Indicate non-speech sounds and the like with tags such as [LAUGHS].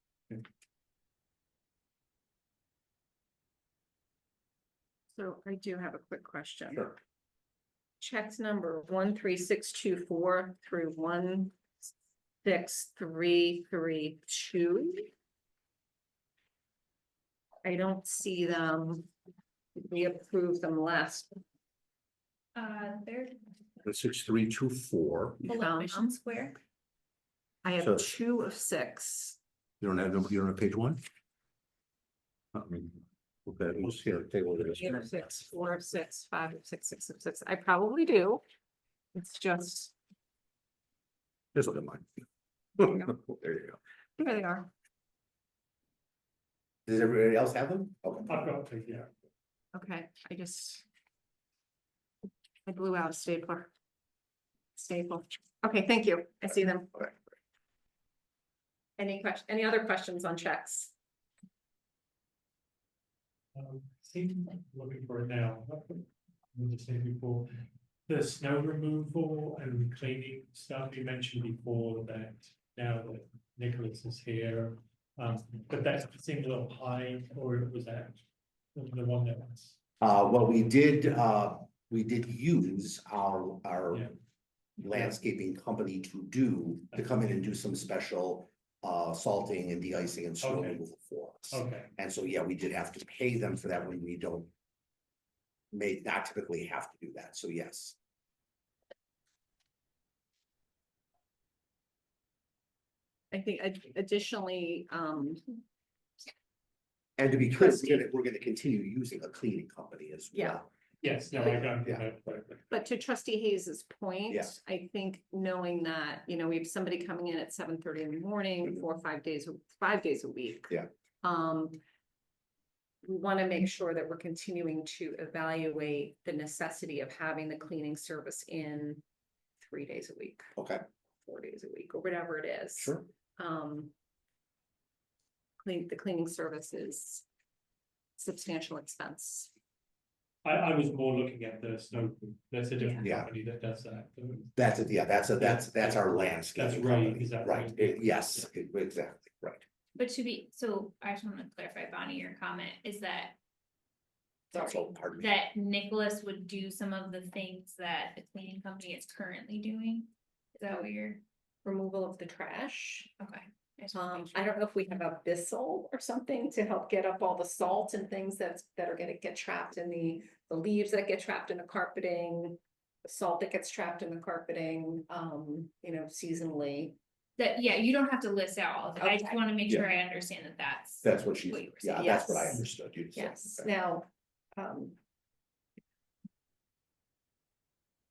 them. So I do have a quick question. Sure. Checks number one, three, six, two, four through one, six, three, three, two. I don't see them. We approved them last. Uh, they're Six, three, two, four, you below found them? Mission Square. Um, I So- have two of six. don't have, them- you don't have page one? Uh, I mean, Okay, let's see, table this. Three of six, four of six, five of six, six of six. I probably do. It's just, Just look at mine. you [LAUGHS] There you go. there they are. Does everybody else have them? I've Okay. got to, yeah. Okay, I just. I blew out a stapler. Staple. Okay, thank you. I see them. Alright. Any question, any other questions on checks? Um, see, looking for it now. We were just saying before, the snow removal and cleaning stuff you mentioned before that now that Nicholas is here. Um, but that seemed a little high, or it was that, the one that was, Uh, well, we did, uh, we did use our, our Yeah. landscaping company to do, to come in and do some special uh salting and de-icing and snow Okay. removal for us. okay, And so, yeah, we did have to pay them for that when we don't may not typically have to do that. So yes, I think ad- additionally, um, and to be clear, we're gonna, we're gonna continue using a cleaning company as Yeah. well. yes, no, I got Yeah. that, but but to trustee Hayes's point, Yes. I think knowing that, you know, we have somebody coming in at seven thirty in the morning, Mhm. four or five days, five days a week. Yeah. Um. We want to make sure that we're continuing to evaluate the necessity of having the cleaning service in three days a week, Okay, four days a week, or whatever it is. sure. Um. Clean, the cleaning service is substantial expense. I, I was more looking at the snow, that's a different Yeah. company that does that. That's, it. yeah, that's, a that's, that's our landscaping right, company. exactly. Right, It- yes, it- exactly, right. But to be, so I just want to clarify, Bonnie, your comment is that. That's sorry, all, pardon me. That Nicholas would do some of the things that the cleaning company is currently doing. Is that what you're, Removal of the trash. okay. just wanna Um, make I sure. don't know if we have a bissel or something to help get up all the salt and things that's, that are gonna get trapped in the, the leaves that get trapped in the carpeting. The salt that gets trapped in the carpeting, um, you know, seasonally. That, yeah, you don't have to list out all of it. I just Okay. want to make Yeah. sure I understand that that's. That's what she's, What you were yeah, saying. that's what I Yes. understood. You said. Yes, Okay. now, um.